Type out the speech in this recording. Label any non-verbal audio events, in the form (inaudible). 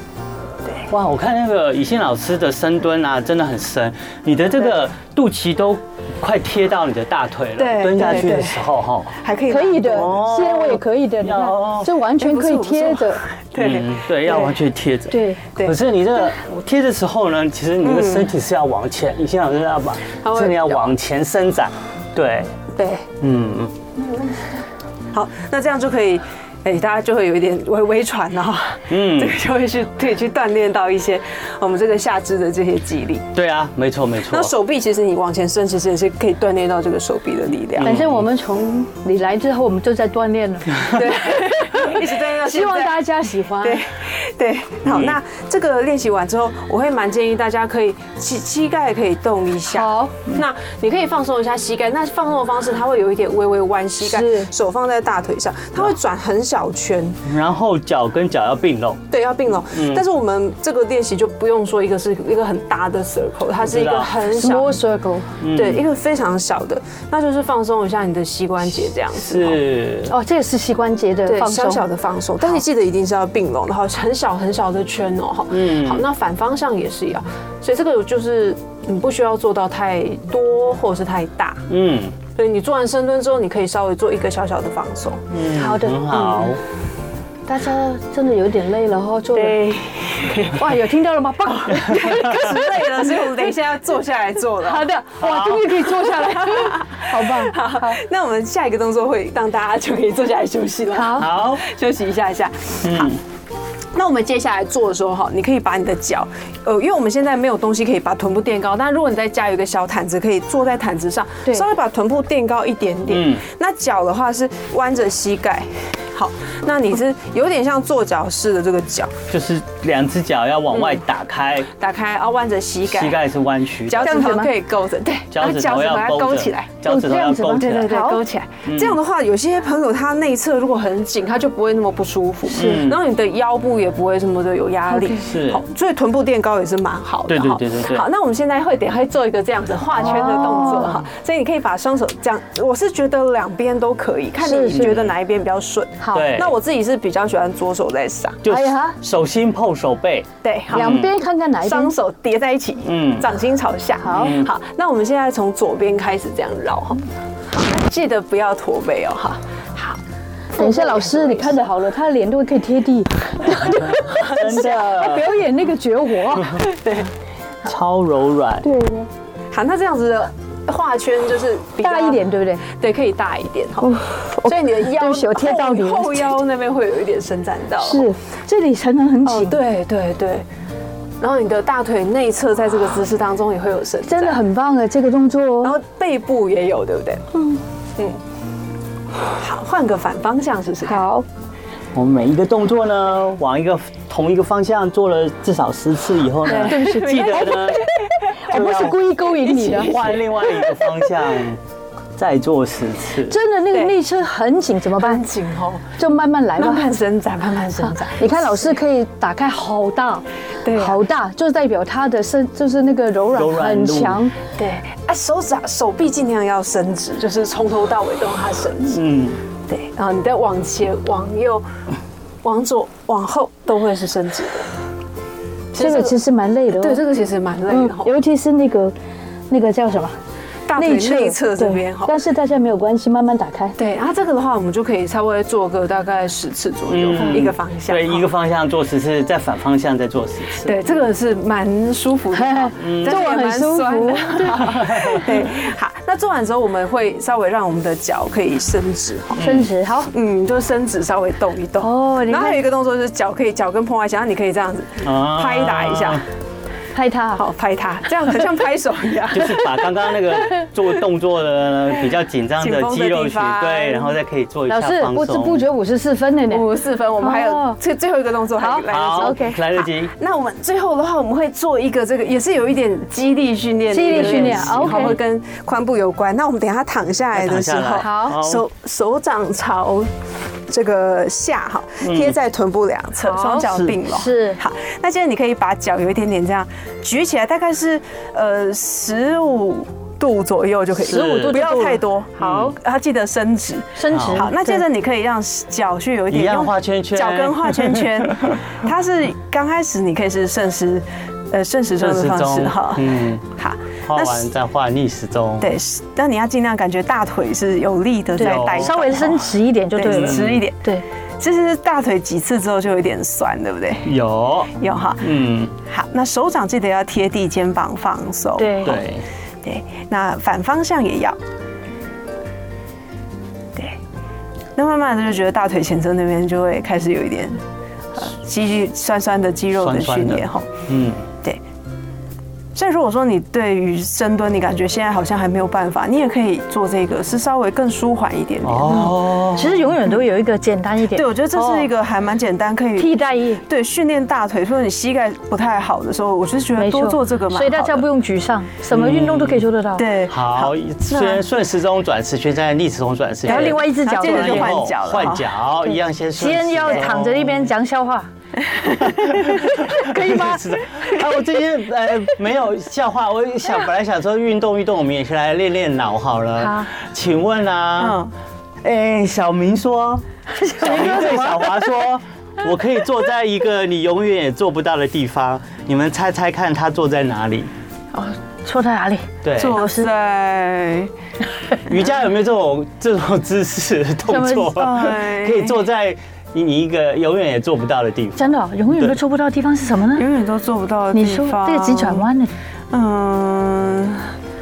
哇，我看那个以信老师的深蹲啊，真的很深，你的这个肚脐都快贴到你的大腿了，对蹲下对去的对时候哈，还可以可以的哦，现在我也可以的，你看哦，这完全可以贴着， (laughs) 对嗯，对，要完全贴着，对嗯对可是你这个贴的时候呢，其实你的身体是要往前，以信老师要把它会真的要往前伸展，对，对。嗯。好，那这样就可以，哎、大家就会有一点微微喘了、哈，嗯嗯， (laughs) 这个就会去可以去锻炼到一些我们这个下肢的这些肌力。对啊，没错没错。那手臂其实你往前伸，其实也是可以锻炼到这个手臂的力量。反正我们从你来之后，我们就在锻炼了， (laughs) (laughs) 对，一直锻炼到现在希望大家喜欢。对对，好，那这个练习完之后，我会蛮建议大家可以膝膝盖可以动一下。好，那你可以放松一下膝盖。那放松的方式，它会有一点微微弯膝盖是，手放在大腿上，它会转很小圈。然后脚跟脚要并拢，对，要并拢。嗯但是我们这个练习就不用说一个是一个很大的 circle，它是我知一个道嗯很小 Small，circle，对，一个非常小的，那就是放松一下你的膝关节这样子。是哦，这也是膝关节的对，放小小松。的放松，但是记得一定是要并拢的哈，很小很小的圈哦哈。嗯，好，那反方向也是要，所以这个就是你不需要做到太多或者是太大，嗯，所以你做完深蹲之后，你可以稍微做一个小小的放松。好的，很好。嗯大家真的有点累了哦哈，做了。 (laughs) 哇，有听到了吗？棒！开始累了，所以我们等一下要坐下来做 (laughs) 了。好的，哇，终于可以坐下来，好棒！ (laughs) 好，那我们下一个动作会让大家就可以坐下来休息了。好好， (laughs) 休息一下下。好，那我们接下来做的时候哈，你可以把你的脚，呃，因为我们现在没有东西可以把臀部垫高，但如果你在家有一个小毯子，可以坐在毯子上，对稍微把臀部垫高一点点。嗯那脚的话是弯着膝盖。好，那你是有点像坐脚式的这个脚就是两只脚要往外打开，打开，啊，弯着膝盖，膝盖是弯曲的，脚这趾样子头吗可以勾着，对，然脚后趾头把要它勾勾着起来。脚趾头要勾哦这样起子吗对来对。对，好勾起来。这样的话，有些朋友他内侧如果很紧，他就不会那么不舒服，是然后你的腰部也不会什么的有压力，是好，所以臀部垫高也是蛮好的。对对哈对对对好，那我们现在会得会做一个这样子画圈的动作哦哈，所以你可以把双手这样，我是觉得两边都可以，看是你是觉得哪一边比较顺。好对，那我自己是比较喜欢左手在撒，就哎呀手心碰手背，对，好，两边看看哪一边双手叠在一起，嗯嗯，掌心朝下。好嗯好，那我们现在从左边开始这样绕哈，好记得不要驼背哦哈。等一下，老师，你看的好了，他的脸都可以贴地，真 (laughs) 呃的表演那个绝活。超柔软。对，好，那这样子的画圈就是比较大一点，，对不哦对？对，可以大一点哈。所以你的腰对不起我贴到你了后后腰那边会有一点伸展到，是，这里层层很哦，紧，对对对。然后你的大腿内侧在这个姿势当中也会有伸展，真的很棒哎，这个动作然哦。后背部也有，对不对？嗯嗯。好，换个反方向试试看。好，我们每一个动作呢，往一个同一个方向做了至少十次以后呢， (laughs) 对不起记得呢， (laughs) 我哎不是故意勾引啊你的，换另外一个方向再做十次。真的那个对内侧很紧，怎么办搬？紧哦，就慢慢来吧慢。慢伸展，慢慢伸展。你看老师可以打开好大，对啊好大，就是代表他的身就是那个柔柔软软很度强。对，啊，手指啊手臂尽量要伸直，就是从头到尾都让它伸直。嗯，对，然后你再往前、往右、往左、往后都会是伸直的。这个其实蛮累的哦。对，这个其实蛮累嗯的哦，尤其是那个那个叫什么大腿啊内侧这边哈对。但是大家没有关系，慢慢打开。对，然后这个的话，我们就可以差不多做个大概十次左右，嗯一个方向。对，哈一个方向做十次，再反方向再做十次。对，这个是蛮舒服的哈，嗯但是也蛮酸的。 (laughs) 对，好，那做完之后，我们会稍微让我们的脚可以伸直哈，伸直好。嗯，就伸直稍微动一动。哦你看然后还有一个动作就是脚可以脚跟碰在一起，然后你可以这样子啊拍打一下，拍它，好拍它，这样很像拍手一样。 (laughs) 就是把刚刚那个做动作的比较紧张的紧绷的肌肉地群，方对，然后再可以做一下老师放不知不松。觉五十四分了呢。 (laughs) 五十四分，我们还有哦最最后一个动作还来得及。好 OK，来得及。那我们最后的话，我们会做一个这个，也是有一点肌力训练的肌一力个练习，哦训练好 OK 会跟髋部有关。那我们等一下躺下来的时要躺候，下来好手手掌朝这个下哈，嗯贴在臀部两侧，好双脚并拢。是好，那现在你可以把脚有一点点这样举起来，大概是呃十五。度左右就可以， 15度就够嗯不要太多。好，然后记得伸直。伸直。好，那接着对你可以让脚去有一点一样用画圈圈脚跟画圈 (laughs) 圈。它是刚开始你可以是顺时，呃，顺时钟顺的时方式钟哈，。嗯，好，画那完是再画逆时钟。，对，是那你要尽量感觉大腿是有力的在对带动，稍微伸直一点就对对，了。直一点。对，其实大腿几次之后就有点酸，对不对？有，有哈，嗯，好，那手掌记得要贴地，肩膀放松。对对，对，那反方向也要。对，那慢慢的就觉得大腿前侧那边就会开始有一点呃肌肉酸酸的肌肉的酸酸训的练哈。嗯，对。所以如果说你对于深蹲，你感觉现在好像还没有办法，你也可以做这个，是稍微更舒缓一点点。哦，其实永远都有一个简单一点。对，我觉得这是一个还蛮简单，可以替代役。对训练大腿。说你膝盖不太好的时候，我就觉得没错多做这个蛮好的。所以大家不用沮丧，什么运动都可以做得到。，对好，先顺时钟转时圈，再逆时钟转时圈。然后另外一只脚然后接过着来就以换后脚了哈。换脚一样先顺时先钟。要躺着一边讲笑 (laughs) 话，可以吗？是的，啊，我最近呃没有笑话，我想本来想说运动运动，我们也是来练练脑好了。好请问啊，嗯，哎、小明说，小明对小华说，我可以坐在一个你永远也坐不到的地方，你们猜猜看他坐在哪里？说到哪里？对，坐在瑜伽有没有这种这种姿势动作什么？ (laughs) 可以坐在你你一个永远也做不到的地方。真的哦，永远都做不到的地方是什么呢？永远都做不到的你地说方。这个急转？弯呢？嗯，